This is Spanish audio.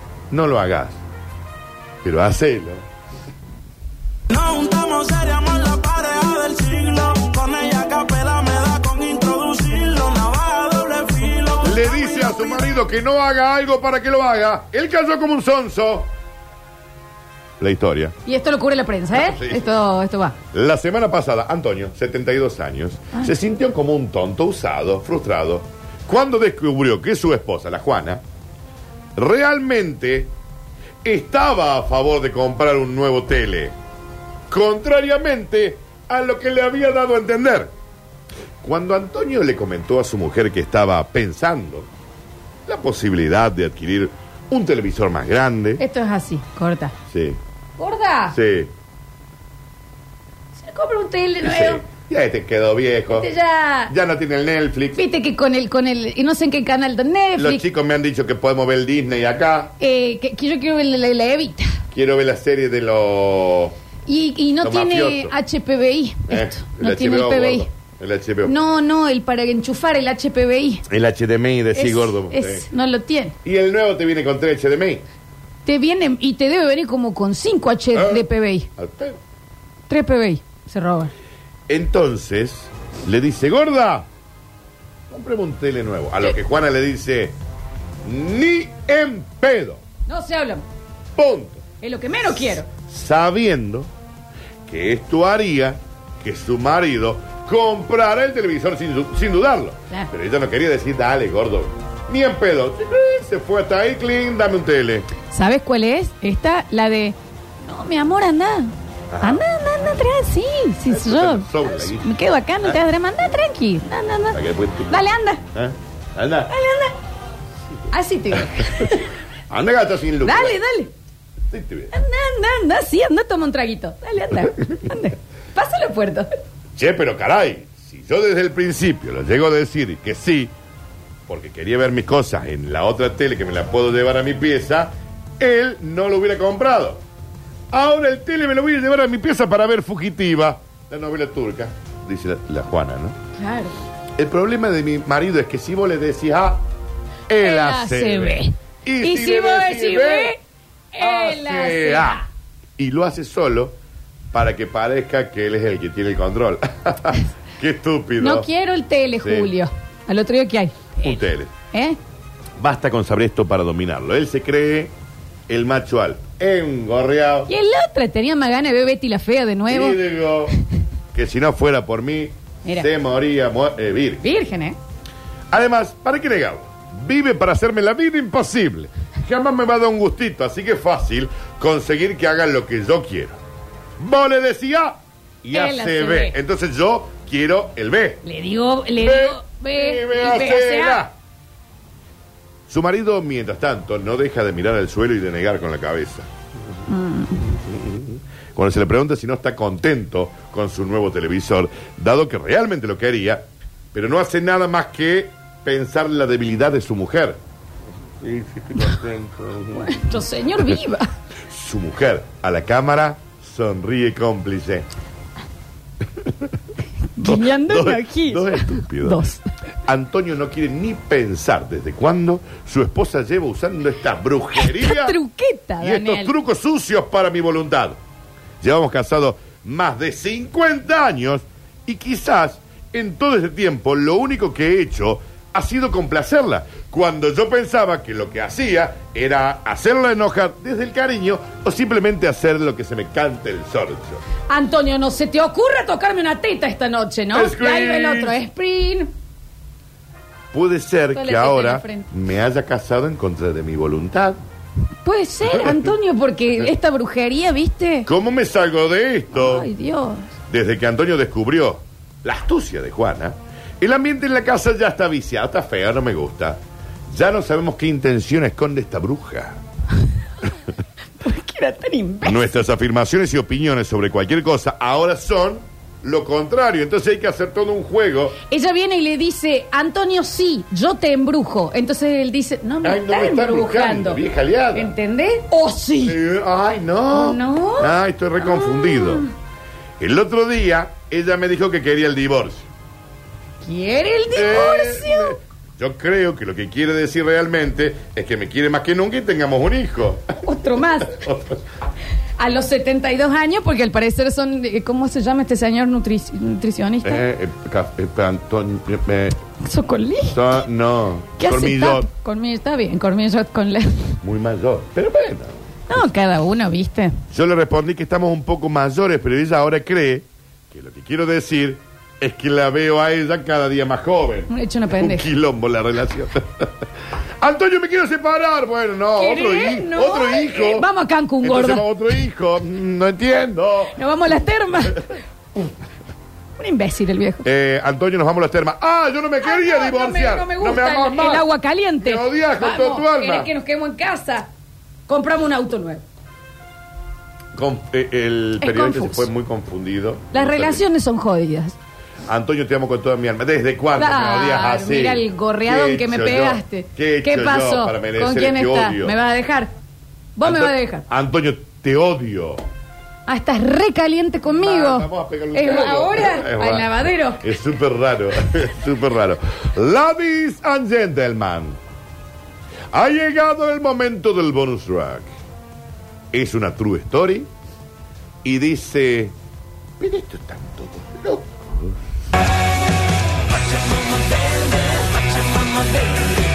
No lo hagas, pero hacelo. Nos juntamos, seríamos la pareja del siglo. Con ella a capela me da con introducirlo. Navaja doble filo. Le dice a su marido que no haga algo para que lo haga. Él cayó como un sonso. La historia. Y esto lo cubre la prensa, ¿eh? Sí. Esto, esto va. La semana pasada, Antonio, 72 años, se sintió como un tonto usado, frustrado, cuando descubrió que su esposa, la Juana, realmente estaba a favor de comprar un nuevo tele, contrariamente a lo que le había dado a entender. Cuando Antonio le comentó a su mujer que estaba pensando la posibilidad de adquirir un televisor más grande, Esto es así, corta. sí, ¡Gorda! sí, Se le compra un tele sí, nuevo. Ya este quedó viejo. Este ya- Ya no tiene el Netflix. Viste que con el, con el, y no sé en qué canal de Los Netflix, chicos me han dicho que podemos ver el Disney acá. eh, que, que yo quiero ver la, la- la Evita. Quiero ver la serie de los. Y, y no Lo tiene mafioso. HPBI. eh, esto. no tiene el PBI. gordo. El HBO. No, no, el para enchufar el HPBI. El HDMI, de Es- gordo. es- Sí. No lo tiene. Y el nuevo te viene con tres HDMI. Te viene y te debe venir como con 5 Ah. HDPBI. Al pedo. 3 PBI. Se roba. Entonces, le dice, gorda, compremos un tele nuevo. Eh. A lo que Juana le dice, ni en pedo. No se hablan. Punto. Es lo que menos quiero. Sabiendo que esto haría que su marido comprara el televisor sin, du- sin dudarlo. Claro. Pero ella no quería decir, dale, gordo, ni en pedo. Se fue hasta ahí, clean, dame un tele. ¿Sabes cuál es? Esta, la de. No, mi amor, anda. Anda, anda, anda, atrás, sí, sí, Eso yo. está sobre la guita. Ah. Me quedo acá, no te das drama, anda tranqui. Anda, anda. Para que después te- Dale, anda, ¿Eh? Anda, dale, anda. Así te digo. anda gata sin luz. Dale, dale. Sí, te veo. Anda, anda, anda, sí, anda, toma un traguito. Dale, anda, anda. Pásalo a puerto. Che, pero caray, si yo desde el principio lo llego a decir que sí, porque quería ver mis cosas en la otra tele que me la puedo llevar a mi pieza, él no lo hubiera comprado. Ahora el tele me lo voy a llevar a mi pieza para ver Fugitiva, la novela turca, dice la, la Juana, ¿no? Claro. El problema de mi marido es que si vos le decís A, él hace B. Y, si, vos decís B, "Ah, él hace A. Y lo hace solo para que parezca que él es el que tiene el control. Qué estúpido. No quiero el tele, Sí. Julio. Al otro día, ¿qué hay? Un tele. ¿Eh? Basta con saber esto para dominarlo. Él se cree el macho alto, engorreado. Y el otro tenía más ganas de ver Betty la Fea de nuevo. Y digo que si no fuera por mí, Mira. se moría mu- eh, virgen. Virgen, ¿eh? Además, ¿para qué negarlo? Vive para hacerme la vida imposible. Jamás me va a dar un gustito, así que es fácil conseguir que hagan lo que yo quiero. Vos le decía y Él hace hace B. B. Entonces yo quiero el B. Le digo, le Ve, digo, ve, y y vea, ve, será. hace A. Su marido, mientras tanto, no deja de mirar al suelo y de negar con la cabeza. Cuando se le pregunta si no está contento con su nuevo televisor, dado que realmente lo quería, pero no hace nada más que pensar la debilidad de su mujer. Sí, sí, estoy contento. Nuestro señor viva. Su mujer, a la cámara, sonríe cómplice. Guiñándome aquí. Dos estúpidos. Dos. Antonio no quiere ni pensar desde cuándo su esposa lleva usando esta brujería Esta truqueta, y estos Daniel. trucos sucios para mi voluntad. Llevamos casados más de 50 años y quizás en todo ese tiempo lo único que he hecho ha sido complacerla. Cuando yo pensaba que lo que hacía era hacerla enojar desde el cariño o simplemente hacer lo que se me cante el sorcho. Antonio, no se te ocurra tocarme una teta esta noche, ¿no? Sprint. Y ahí va el otro, sprint. Puede ser Toda la teta que en la ahora frente. me haya casado en contra de mi voluntad. Puede ser, Antonio, porque esta brujería, ¿viste? ¿Cómo me salgo de esto? Ay, Dios. Desde que Antonio descubrió la astucia de Juana, el ambiente en la casa ya está viciado, está feo, no me gusta. Ya no sabemos qué intención esconde esta bruja. ¿Por qué era tan imbécil? Nuestras afirmaciones y opiniones sobre cualquier cosa ahora son lo contrario. Entonces hay que hacer todo un juego. Ella viene y le dice, Antonio, sí, yo te embrujo. Entonces él dice, no me Ay, no está me está embrujando, embrujando. vieja liada. ¿Entendés? O sí. Eh, Ay, no. Oh, no. Ah. Ay, estoy reconfundido. El otro día ella me dijo que quería el divorcio. ¿Quiere el Eh, divorcio? yo creo que lo que quiere decir realmente es que me quiere más que nunca y tengamos un hijo. Otro más. A los 72 años, porque al parecer son, eh, ¿cómo se llama este señor nutrici- nutricionista? Eh, eh, ca- eh, pa- Antonio, eh, eh, Socolí. so- no, ¿Qué hace Cormillot, tap? Colmillo, está bien, colmillo con la... muy mayor. Pero bueno, No, cada uno, ¿viste? yo le respondí que estamos un poco mayores, pero ella ahora cree que lo que quiero decir es que la veo a ella cada día más joven. Me he hecho una un pendeja. quilombo la relación. Antonio, me quiero separar. Bueno, no, otro, ¿Querés? hijo, No. otro hijo. Eh, vamos a Cancún, Entonces gordo. va Otro hijo, Mm, no entiendo. Nos vamos a las termas. Un imbécil el viejo. Eh, Antonio, nos vamos a las termas. Ah, yo no me quería Ah, no, no me- divorciar. No me, gusta amas el, más. el agua caliente. Me odias con Vamos, toda tu alma. ¿Querés que nos quedemos en casa? Compramos un auto nuevo. Con- eh, el Es periodista se confuso. fue muy confundido. Las No relaciones son jodidas. sabía. Antonio, te amo con toda mi alma. ¿Desde cuándo Claro, me odias así? mira el gorreadón ¿Qué que me he hecho pegaste. yo? ¿Qué, he hecho yo pasó? para merecer ¿Con quién este estás? odio? ¿Me vas a dejar? Vos me Anto- vas a dejar. Antonio, te odio. Ah, estás re caliente conmigo. Va, vamos a pegarle un Es trago. ahora Es Eh, al va- lavadero. Es súper raro, es súper raro. Ladies and gentlemen, ha llegado el momento del bonus track. Es una true story y dice... Pero esto están todos locos.